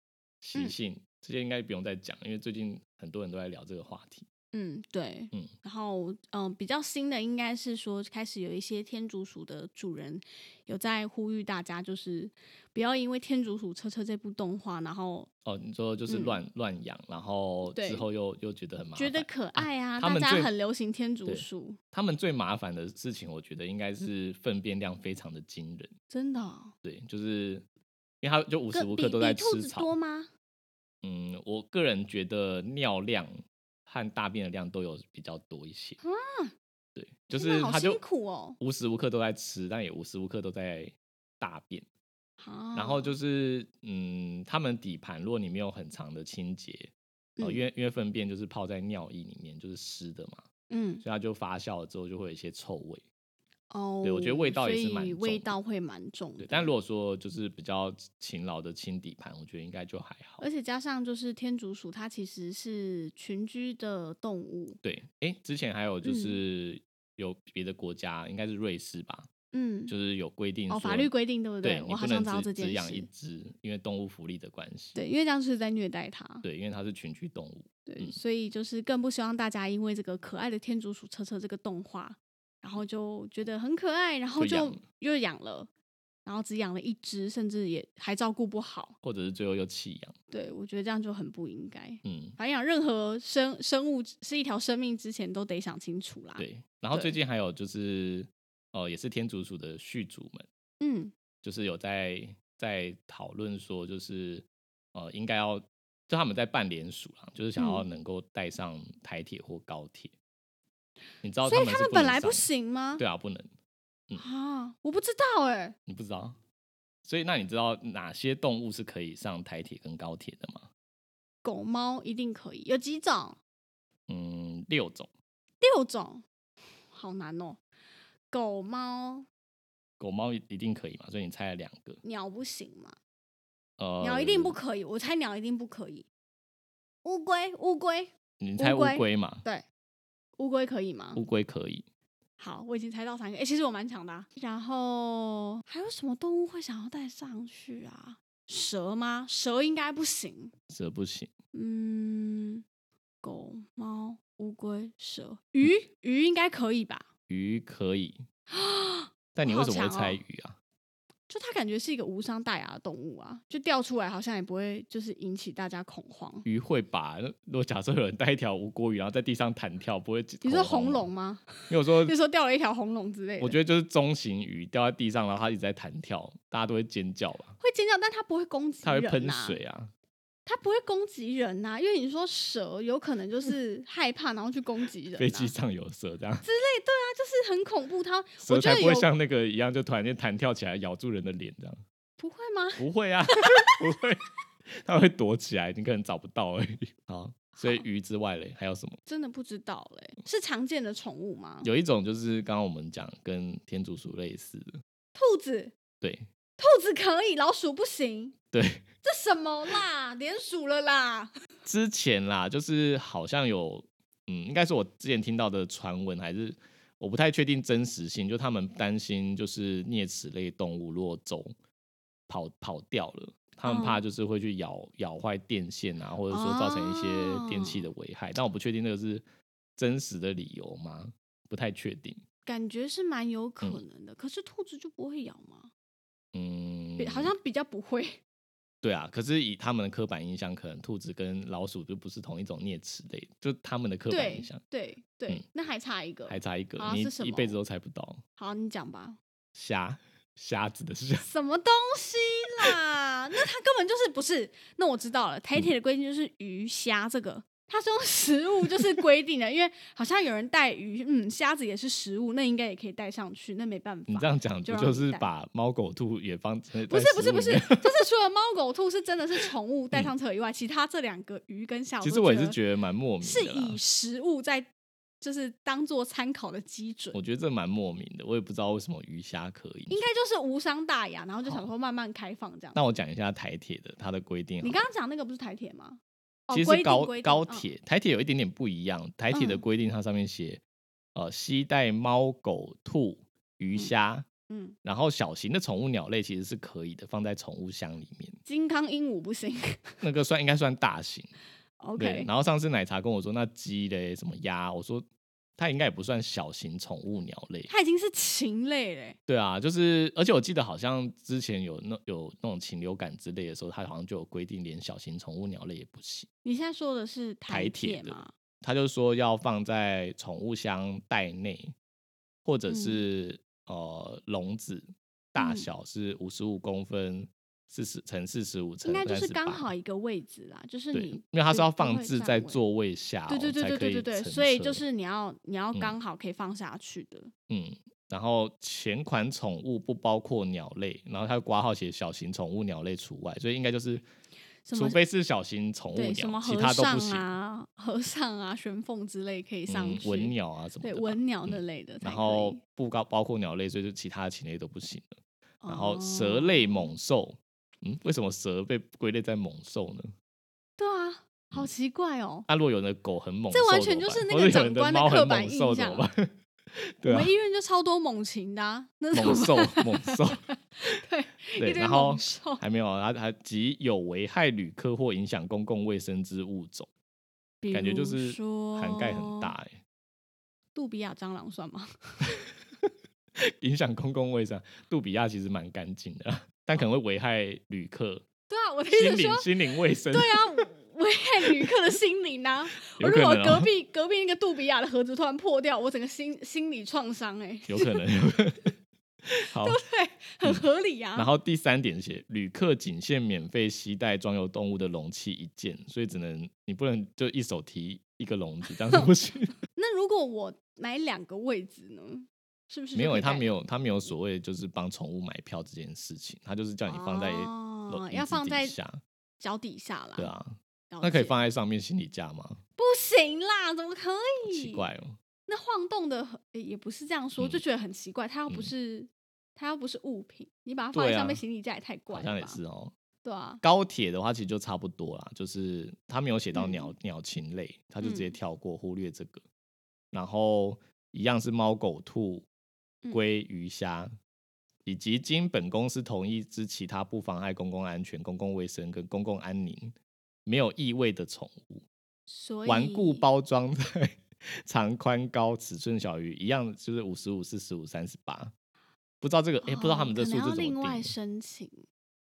习嗯性、这些，应该不用再讲，因为最近很多人都在聊这个话题。嗯，对，嗯然后嗯、比较新的应该是说，开始有一些天竺鼠的主人有在呼吁大家，就是不要因为《天竺鼠车车》这部动画，然后哦，你说就是嗯乱、乱养，然后对之后又又觉得很麻烦。嗯觉得可爱啊，他大们家最很流行天竺对鼠，他们最麻烦的事情，我觉得应该嗯是粪便量非常的惊人。真的、哦，对，就是因为他就无时更无比刻都在比兔吃子多草。吗？嗯，我个人觉得尿量和大便的量都有比较多一些。对，就啊天哪是好他就辛苦哦无时无刻都在吃，但也无时无刻都在大便。啊，然后就是，嗯，他们底盘如果你没有很长的清洁，呃嗯因为因为粪便就是泡在尿液里面，就是湿的嘛，嗯所以它就发酵了之后就会有一些臭味。哦，对我觉得味道也是所蛮以重味的道会蛮重对，的，但如果说就是比较勤劳的清底盘，我觉得应该就还好而。且加上就是天竺鼠，它其实是群居的动物，对，哎，之前还有就嗯是有别的国家，应该是瑞士吧，嗯，就是有规定哦，说法律规定对不对，我你好不像能知道这只件只养一事。只，因为动物福利的关系。对，因为这样是在虐待它。对，因为它是群居动物。对，嗯所以就是更不希望大家因为这个可爱的天竺鼠车车这个动画，然后就觉得很可爱，然后就养就又养了，然后只养了一只，甚至也还照顾不好。或者是最后又弃养，对我觉得这样就很不应该。嗯，反正养任何生生物是一条生命之前都得想清楚啦。，对。然后最啊对近还有就是，呃，也是天竺鼠的续主们，嗯，就是有在在讨论说，就是呃，应该要就他们在办联署啊，就是想要嗯能够带上台铁或高铁。你知道所以们他是们不本能来不上行吗？对啊，不能，啊，我不知道哎、你不知道。所以那你知道哪些动物是可以上台铁跟高铁的吗？狗猫一定可以，有几种？嗯，六种。六种，好难哦。狗、猫、狗猫一一定可以嘛，所以你猜了两个。鸟不行嘛？呃，鸟一定不可以，我猜鸟一定不可以。乌龟，乌龟，你猜乌乌龟龟嘛？对，乌龟可以吗？乌龟可以。好，我已经猜到三个。哎、其实我蛮强的啊、然后还有什么动物会想要带上去啊？蛇吗？蛇应该不行。蛇不行，嗯，狗、猫、乌龟、蛇、嗯鱼，鱼应该可以吧？鱼可以。 但你为什么会哦猜鱼啊？就它感觉是一个无伤大雅的动物啊，就掉出来好像也不会就是引起大家恐慌。鱼会吧？如果假设有人带一条无锅鱼，然后在地上弹跳，不会。你说红龙？吗？ 因为我说就，说掉了一条红龙之类的，哦我觉得就是中型鱼掉在地上，然后它一直在弹跳，大家都会尖叫吧？会尖叫，但它不会攻击它会人、啊，喷水啊。它不会攻击人啊呐、因为你说蛇有可 能就是害怕，然后去攻击人、啊，嗯飞机上有蛇，这样它就是很恐怖。它我蛇觉才得不会有像那个一样，就突然间弹跳起来咬住人的脸这样。不会吗？不会啊， 不会，它会躲起来，你可能找不到而已。好，所以好鱼之外嘞，还有什么？真的不知道嘞、是常见的宠物吗？有一种就是刚刚我们讲跟天竺鼠类似的，兔子，对兔子可以，老鼠不行，对。这什么啦？连鼠了啦！之前啦，就是好像有，嗯，应该是我之前听到的传闻，还是我不太确定真实性，就他们担心就是啮齿类动物落走跑跑掉了。他们嗯怕就是会去咬咬坏电线啊，或者说造成一些电哦器的危害，但我不确定那个是真实的理由吗？不太确定。感觉是蛮有可能的，可是兔子就不会咬吗？嗯，比好像比较不会。对啊，可是以他们的刻板印象，可能兔子跟老鼠就不是同一种啮齿类，就他们的刻板印对象对对、嗯那还差一个。还差一个，啊你是什一辈子么都猜不到好，你讲吧。虾虾子的虾。什么东西啦？那它根本就是不是？那我知道了，台铁的规定就是鱼虾这个，它是用食物就是规定的，因为好像有人带鱼，嗯，虾子也是食物，那应该也可以带上去，那没办你法这。样讲就不让就你是带把猫狗兔也放在不在是不食是物不里是，面 就是除了猫狗兔是真的是宠物带上车以外，其他这两个鱼跟虾， 其实我也是得觉得蛮莫名是的啦以，食物在就是当做参考的基准，我觉得这蛮莫名的，我也不知道为什么鱼虾可以。应该就是无伤大雅，然后就想好说慢慢开放这样。那我讲一下台铁的它的规定好了。你刚刚讲那个不是台铁吗？哦其实规定是高规定高嗯铁、台铁有一点点不一样，台铁的嗯规定它上面写，呃，携带猫狗兔鱼虾，嗯，然后小型的宠物鸟类其实是可以的，放在宠物箱里面，金刚鹦鹉不行。那个算应该算大型。 对 OK，，然后上次奶茶跟我说那鸡嘞什么鸭，我说它应该也不算小型宠物鸟类。它已经是禽类欸嘞。对啊，就是而且我记得好像之前有那有那种禽流感之类的时候，它好像就有规定，连小型宠物鸟类也不行。你现在说的是台铁铁的吗？他就说要放在宠物箱袋内，或者是、呃笼子，大嗯小是五十五公分，四十乘四十五乘应该38，就是刚好一个位置啦，就是对，你因为它是要不不会放置占在位。座位下、哦，对对对才对可对对对，乘所以就车是你要你要嗯刚好可以放下去的。嗯，然后前款宠物不包括鸟类，然后它挂号写小型宠物鸟类除外，所以应该就是，什么除非是小型宠物对，什鸟，么其和他都尚不行，啊、和尚啊、玄凤之类可以上嗯，去。文鸟啊什么对的吧，文鸟嗯那类的才可以，然后不包包括鸟类，所以就其他的禽类都不行了。然后蛇哦类猛兽，嗯，为什么蛇被归类在猛兽呢？啊对啊，嗯好奇怪哦。那、如果有人的狗很猛兽这怎么完办，全就是那个或者有长人的官的猫刻很板猛印兽怎象么办？ 对我啊们，医院就超多猛禽的、啊，那怎猛么兽办？ 猛兽，对， 对，一堆然后猛兽。还没有啊，它还及有危害旅客或影响公共卫生之物种，比感觉就如是说涵盖很大。哎、杜比亚蟑螂算吗？ 影响公共卫生。杜比亚其实蛮干净的啊，但可能会危害旅 客对啊，我的意思心是灵说，心灵卫生。对啊， 危害旅客的心灵呐、啊。 有我如可果能隔哦壁隔壁那个杜比亚的盒子突然破掉，我整个心心理创伤哎、有可能。有可能 好，很合理啊呀、 然后第三点写，旅客仅限免费携带装有动物的容器一件，所以只能你不能就一手提一个笼子，这样是不行。那如果我买两个位置呢？是不是没有、欸，他没有有，他没有所谓就是帮宠物买票这件事情，他就是叫你放在笼、哦椅，要子放底在下，脚底下啦。对，啊，了那可解以放在上面行李架吗？不行啦，怎么可以？奇怪哦，那晃动的很诶也不是这样说，嗯就觉得很奇怪。它又不嗯是、它又不是物品，你把它放在对啊上面行李架也太怪好了吧？像也是哦。对啊，高铁的话其实就差不多啦，就是他没有写到嗯鸟、鸟禽类，他就直接嗯跳过忽略这个，然后一样是猫狗兔嗯、龟、鱼虾，以及经本公司同意之其他不妨碍公共安全、公共卫生跟公共安宁没有异味的宠物，所以顽固包装在长宽高尺寸小于一样，就是五十五、四十五、三十八。不知道这个，哎、不知道他们这哦可数能字要怎另么外定的？申请。